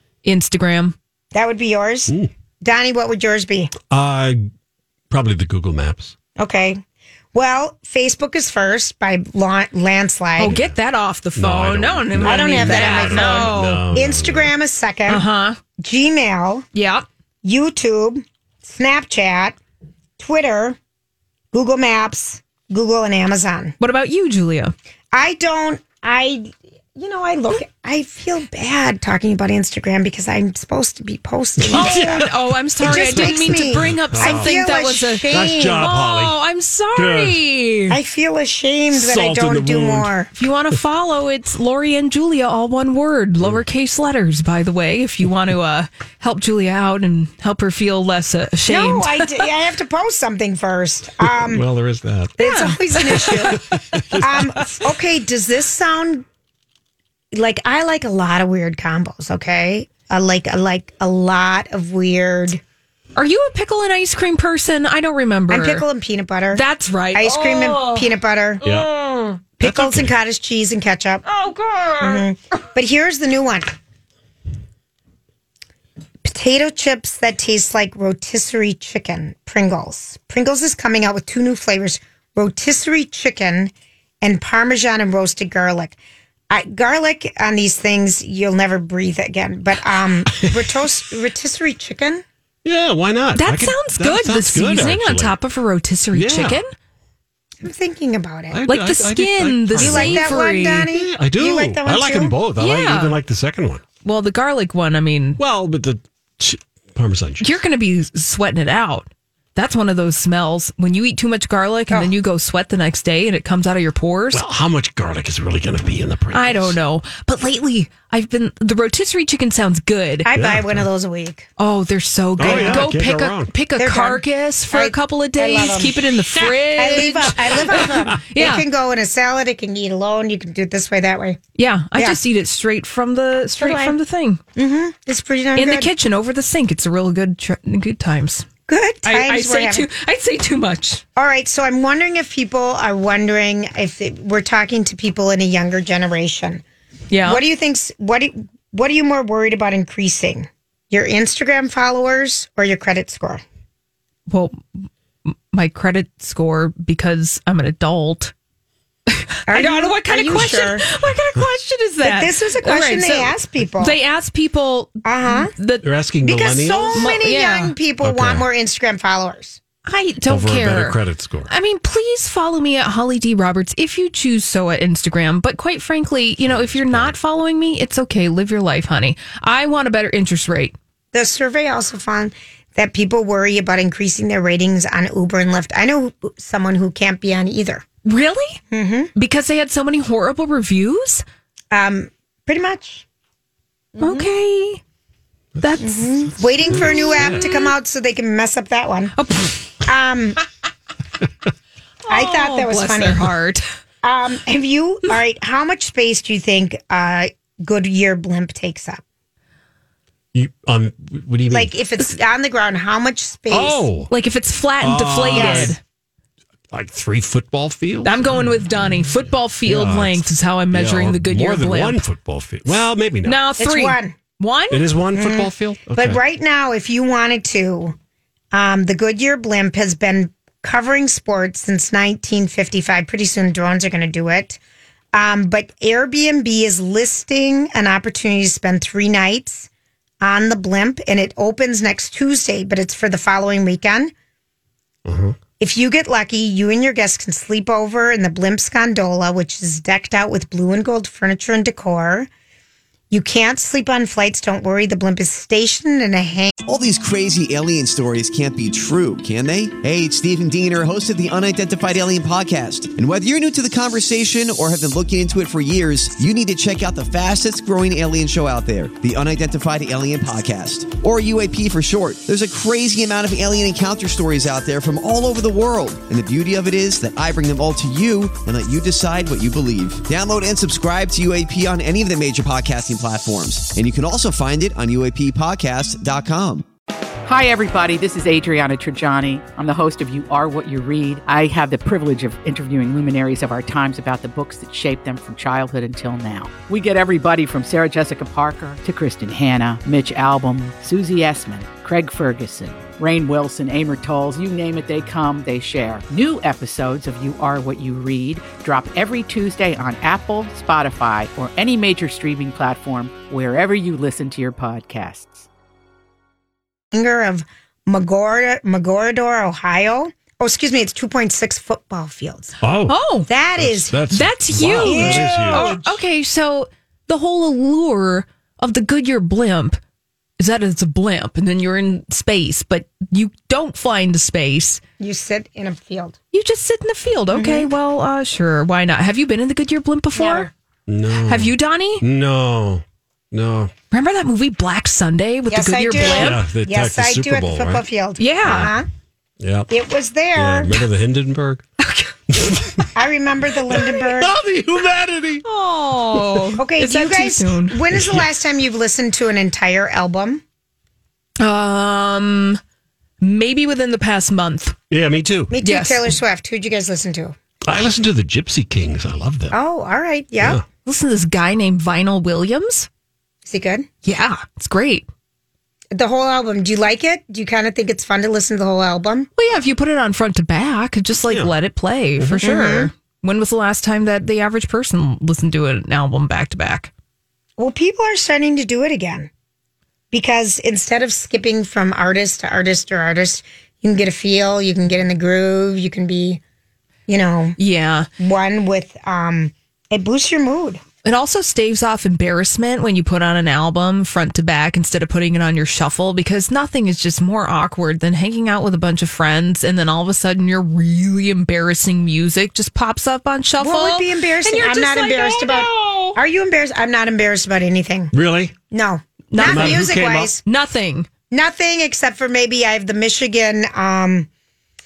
Instagram. That would be yours. Donnie, what would yours be? Uh, probably the Google Maps. Okay. Well, Facebook is first by la- landslide. Oh, get that off the No, I don't- phone. No, no, no, no, I don't need have that on my No. No, no, Instagram is 2nd Uh-huh. Gmail, Yeah. YouTube, Snapchat, Twitter, Google Maps, Google, and Amazon. What about you, Julia? I don't. I. You know, I look. I feel bad talking about Instagram because I'm supposed to be posting. Oh, oh, I'm sorry. I just didn't makes mean me- to bring up I something feel that was a. ashamed. Nice Oh, job, Holly. I'm sorry. I feel ashamed that I Salt in the don't do wound. more. If you want to follow, it's Lori and Julia, all one word, lowercase letters, by the way, if you want to uh, help Julia out and help her feel less uh, ashamed. No, I, d- I have to post something first. Um, well, there is that. It's always an issue. um, okay, does this sound like I like a lot of weird combos? Okay, I like I like a lot of weird. Are you a pickle and ice cream person? I don't remember. I'm pickle and peanut butter. That's right. ice cream Oh. and peanut butter. Yeah. Pickles and cottage cheese and ketchup. Mm-hmm. Oh, God. But here's the new one. Potato chips that taste like rotisserie chicken, Pringles. Pringles is coming out with two new flavors, rotisserie chicken and parmesan and roasted garlic. I, garlic on these things, you'll never breathe again. But um, rotos, rotisserie chicken? Yeah, why not? I Oh, That could- sounds that good. the sounds good, seasoning on actually. top of a rotisserie Yeah. chicken, I'm thinking about it. I- like I- the I did- I- skin, the I- you like that one, savory. Donnie? Yeah, I do. You like that one I like too? them both. I like, Yeah. even like the second one. well, the garlic one. I mean, Well, but the ch- Parmesan cheese. you're going to be sweating it out. That's one of those smells when you eat too much garlic and Oh. then you go sweat the next day and it comes out of your pores. Well, how much garlic is really going to be in the Pringles? I don't know, but lately I've been the rotisserie chicken sounds good. I buy one of those a week. oh, they're so good. yeah, go can't pick go a wrong. pick a They're good. carcass for I- a couple of I days. love them. Keep it in the fridge. I leave up. I live on them. Yeah. It can go in a salad. It can eat alone. You can do it this way, that way. yeah, I Yeah. just eat it straight from the straight I. from the thing. It's pretty darn in good. the kitchen over the sink. It's a real good tr- good times. Good times. I, I we're say having. too. I say too much. All right. So I'm wondering if people are wondering if it, we're talking to people in a younger generation. Yeah. What do you think's What do, What are you more worried about increasing? Your Instagram followers or your credit score? well, m- my credit score because I'm an adult. Are I don't know you- what kind are of you question. sure? What kind of question is that? This is a All right, question they so ask people. They ask people uh huh. that They're asking Because millennials so many yeah. young people Okay. want more Instagram followers. I don't over care. a better credit score. I mean, please follow me at Holly D Roberts if you choose so at Instagram. But quite frankly, you know, if you're not following me, it's okay. Live your life, honey. I want a better interest rate. The survey also found that people worry about increasing their ratings on Uber and Lyft. I know someone who can't be on either. Really? Mm-hmm. Because they had so many horrible reviews. Um, pretty much. Mm-hmm. Okay. That's waiting for a new app to come out so they can mess up that one. oh, pff, Um, I thought that was Oh, bless funny. their heart. Um, have you? All right. How much space do you think uh, Goodyear blimp takes up? You, um, what do you mean? Like, if it's on the ground, how much space? oh, Like if it's flat and deflated. Yes. like three football fields? I'm going with Donnie. Football field Yeah, length is how I'm Yeah, measuring or the Goodyear More than blimp. one football field. Well, maybe not. Now It's three. one. One? It is one football field? Mm. But Okay. right now, if you wanted to, um, the Goodyear blimp has been covering sports since 1955. Pretty soon, drones are going to do it. Um, but Airbnb is listing an opportunity to spend three nights on the blimp, and it opens next Tuesday, but it's for the following weekend. If you get lucky, you and your guests can sleep over in the Blimps Gondola, which is decked out with blue and gold furniture and decor. You can't sleep on flights. Don't worry. The blimp is stationed in a hang. All these crazy alien stories can't be true, can they? Hey, it's Stephen Diener, host of the Unidentified Alien Podcast. And whether you're new to the conversation or have been looking into it for years, you need to check out the fastest growing alien show out there, the Unidentified Alien Podcast, or UAP for short. There's a crazy amount of alien encounter stories out there from all over the world. And the beauty of it is that I bring them all to you and let you decide what you believe. Download and subscribe to UAP on any of the major podcasting platforms. And you can also find it on UAPpodcast.com. Hi, everybody. This is Adriana Trajani. I'm the host of You Are What You Read. I have the privilege of interviewing luminaries of our times about the books that shaped them from childhood until now. We get everybody from Sarah Jessica Parker to Kristen Hanna, Mitch Albom, Susie Essman, Craig Ferguson, Rain Wilson, Amor Tolls, you name it, they come, they share. New episodes of You Are What You Read drop every Tuesday on Apple, Spotify, or any major streaming platform wherever you listen to your podcasts. Finger of Magor- Magorador, Ohio. Oh, excuse me, it's 2.6 football fields. Oh, Oh, That is that's that's wow, huge. that is Oh, okay, so the whole allure of the Goodyear blimp is that it's a blimp, and then you're in space, but you don't fly into space. you sit in a field. You just sit in the field. Mm-hmm. Okay, well, uh, sure, why not? Have you been in the Goodyear blimp before? No. Have you, Donnie? No. No. Remember that movie Black Sunday with Yes, the I Goodyear do. blimp? Yeah, they Yes, attacked I the do Super at the Bowl, football right? field. Yeah. Uh-huh. Yeah. It was yeah. there. Remember the Hindenburg? I remember the Lindenberg. oh, the humanity. Oh, Okay, Is do you that too guys, soon? when is the last time you've listened to an entire album? Um, maybe within the past month. Yeah, me too. Me too, Yes. Taylor Swift. Who'd you guys listen to? I listened to the Gypsy Kings. I love them. Oh, all right. Yeah. Yeah. Listen to this guy named Vinyl Williams. Is he good? Yeah, it's great. The whole album. Do you like it? Do you kind of think it's fun to listen to the whole album? Well, yeah, if you put it on front to back, just like let it play for sure. When was the last time that the average person listened to an album back to back? Well, people are starting to do it again because instead of skipping from artist to artist or artist, you can get a feel, you can get in the groove, you can be, you know, Yeah. one with, um, it boosts your mood. It also staves off embarrassment when you put on an album front to back instead of putting it on your shuffle because nothing is just more awkward than hanging out with a bunch of friends and then all of a sudden your really embarrassing music just pops up on shuffle. What would be embarrassing? And you're I'm just not like, embarrassed "Oh, about. no." Are you embarrassed? I'm not embarrassed about anything. Really? No, Not not, about who music came up. wise. Nothing. Nothing except for maybe I have the Michigan. Um,